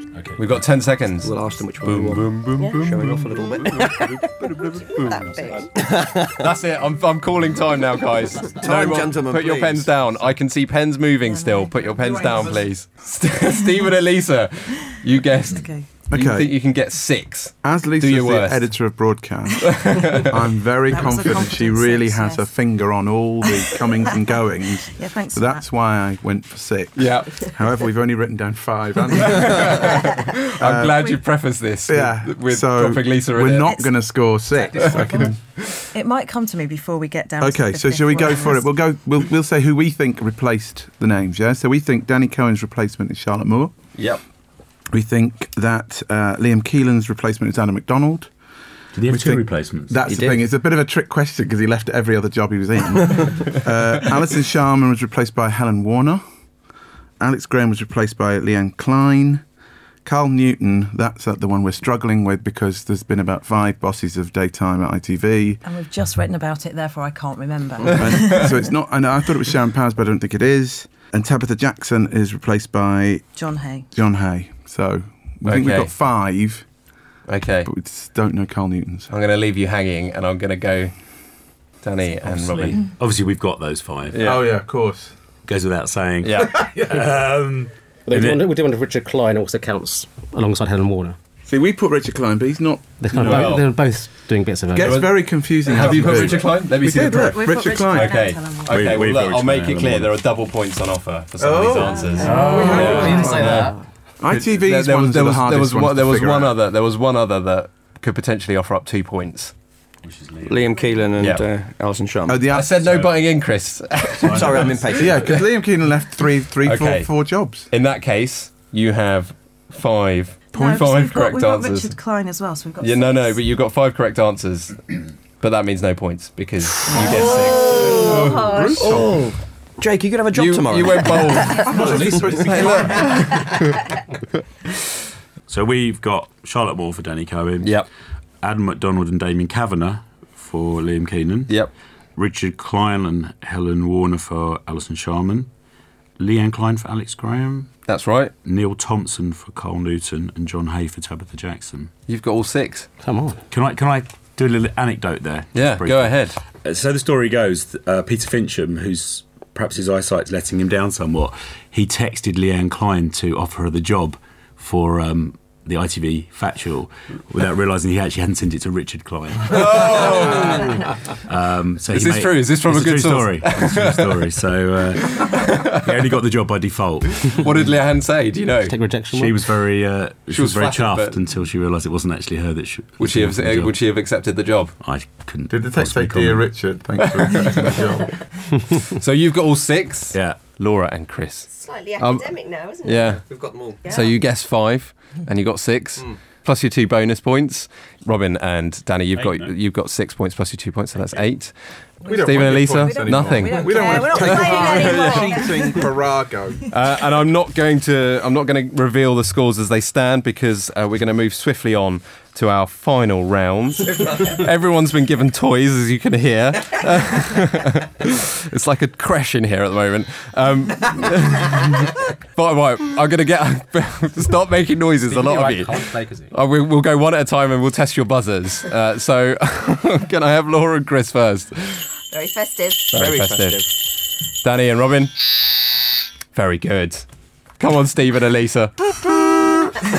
Okay. We've got 10 seconds. We'll ask them which Boom, one. boom, boom, boom, Showing boom, off a little bit. That's it. I'm, I'm calling time now, guys. Time, one- gentlemen, Put your please. pens down. I can see pens moving still. Put your pens down, please. St- Stephen and Lisa, you guessed. Okay. You Okay. think you can get six? As Lisa's your the worst. editor of broadcast, I'm very That was a confident she confident really six, has yes. her finger on all the comings and goings. Yeah, thanks So for that's why I went for six. Yeah. However, we've only written down five. haven't we? I'm Uh, glad you prefaced this. with- Yeah. With, so dropping Lisa in we're it. not going to score six. I can- It might come to me before we get down. to okay. the So fifth shall we go one. for it? We'll go. We'll, we'll say who we think replaced the names. Yeah. So we think Danny Cohen's replacement is Charlotte Moore. Yep. We think that uh, Liam Keelan's replacement is Anna McDonald. Did he have We two think- replacements? That's He the did. thing. It's a bit of a trick question because he left every other job he was in. uh, Alison Sharman was replaced by Helen Warner. Alex Graham was replaced by Leanne Klein. Carl Newton, that's uh, the one we're struggling with because there's been about five bosses of daytime at ITV. And we've just written about it, therefore I can't remember. And so it's not, and I thought it was Sharon Powers, but I don't think it is. And Tabitha Jackson is replaced by John Hay. John Hay. So we think we've Okay. got five. Okay. But we just don't know Carl Newton's. I'm going to leave you hanging and I'm going to go Danny and Obviously. Robin. Obviously, we've got those five. Yeah. Oh, yeah, of course. Goes without saying. Yeah. um, and Although we do it- wonder, we do wonder if Richard Klein also counts alongside Helen Warner. See, we put Richard Klein, but he's not. They're, kind of No. both, they're both doing bits of it. Gets very confusing. Have you put afterwards. Richard Klein? Let me we see did, the look, proof. Richard, Klein. Okay. We- Okay. Well, we've got look, I'll Richard make it Klein and clear Warner. there are double points on offer for some of Oh. these answers. Oh. Yeah. say that. ITV's There- there ones was- there was- are the there hardest was ones one- to There was figure one out. other. There was one other that could potentially offer up two points. Liam Keelan and Yeah. uh, Alison Sharman. Oh, the I said no butting in, Chris. Sorry, I'm impatient. Yeah, because Liam Keenan left three, three, four, four Okay. jobs. In that case, you have five No, 5 because we've got, correct we've got answers. Richard Klein as well, so we've got. Yeah, no, six. no, but you've got five correct answers, but that means no points because you get six. Oh, Jake, you could have a job You, tomorrow. you went bold. So we've got Charlotte Moore for Danny Cohen. Yep. Adam McDonald and Damien Kavanagh for Liam Keenan. Yep. Richard Klein and Helen Warner for Alison Sharman. Leanne Klein for Alex Graham. That's right. Neil Thompson for Carl Newton and John Hay for Tabitha Jackson. You've got all six. Come on. Can I can I do a little anecdote there? Yeah, Briefly. go ahead. Uh, So the story goes, th- uh, Peter Fincham, who's perhaps his eyesight's letting him down somewhat, he texted Leanne Klein to offer her the job for um, the ITV factual without realising he actually hadn't sent it to Richard Klein. um, so Is he this true? Is this from It's a good true source? story? It's a true story. So uh, he only got the job by default. What did Leanne say? Do you know? Take rejection. She was very, uh, she, was was, very flattered, chuffed but- until she realised it wasn't actually her that she. Would she have? the job. Would she have accepted the job? I couldn't. Did the text say, possibly Dear comment. Richard, thanks for accepting the job? So you've got all six. Yeah. Laura and Chris. Slightly Um, academic now, isn't it? Yeah. We've got them all. Hmm. So you guessed five, and you got six, plus your two bonus points. Robin and Danny, you've got you've got six points plus your two points, so that's eight. We don't Stephen and want your Lisa, points anymore. nothing. We don't We don't care, want to we're not playing take anymore. a cheating Parago. Uh, and I'm not going to I'm not going to reveal the scores as they stand because uh, we're going to move swiftly on to our final round. Everyone's been given toys, as you can hear. it's like a crash in here at the moment. Um, but right, I'm going to get stop making noises. A lot of you. Uh, we, we'll go one at a time and we'll test your buzzers. Uh, so, can I have Laura and Chris first? Very festive. Very, Very festive. Danny and Robin. Very good. Come on, Steve and Elisa.